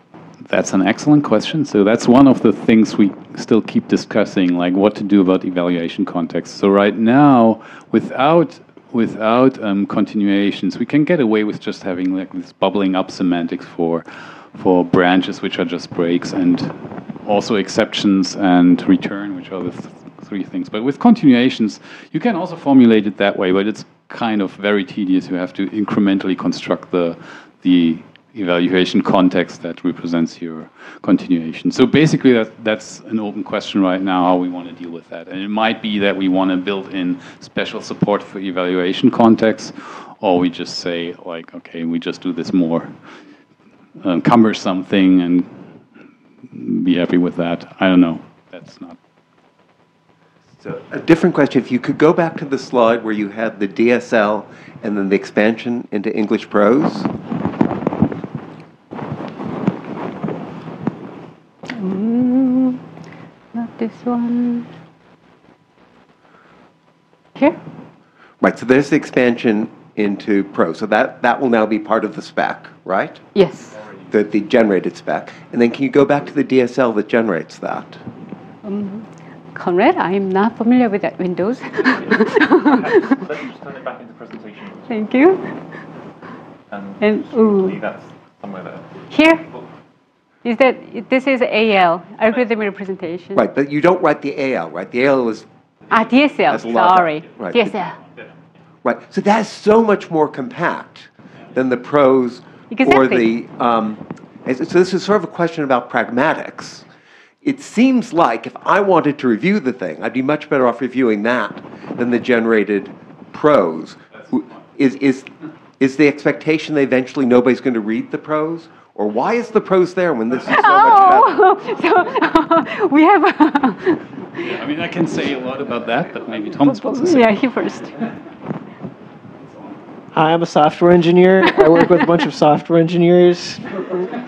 That's an excellent question. So that's one of the things we still keep discussing, like what to do about evaluation context. So right now, without without um, continuations, we can get away with just having like this bubbling up semantics for for branches, which are just breaks, and also exceptions and return, which are the th- three things. But with continuations, you can also formulate it that way, but it's kind of very tedious. You have to incrementally construct the the evaluation context that represents your continuation. So basically, that, that's an open question right now how we want to deal with that. And it might be that we want to build in special support for evaluation context, or we just say, like, okay, we just do this more um, cumbersome thing and be happy with that. I don't know. That's not. So a different question, if you could go back to the slide where you had the DSL and then the expansion into English prose. Mm, not this one. Here? Right, so there's the expansion into Pro. So that, that will now be part of the spec, right? Yes. The, the generated spec. And then can you go back to the DSL that generates that? Um, Conrad, I'm not familiar with that Windows. Let's just turn it back into presentation. Thank you. And, And, ooh. that's somewhere there. Here? Is that, this is AL, algorithm representation. Right, but you don't write the AL, right? The AL is, Ah, DSL, That's sorry. Right. DSL. right, so that's so much more compact than the prose or the, um, so this is sort of a question about pragmatics. It seems like if I wanted to review the thing, I'd be much better off reviewing that than the generated prose. Is, is, is the expectation that eventually nobody's going to read the prose? Or why is the prose there when this is so much oh, better? Oh, so we have. I mean, I can say a lot about that, but maybe Thomas wants to say. yeah, he first. Hi, I'm a software engineer. I work with a bunch of software engineers.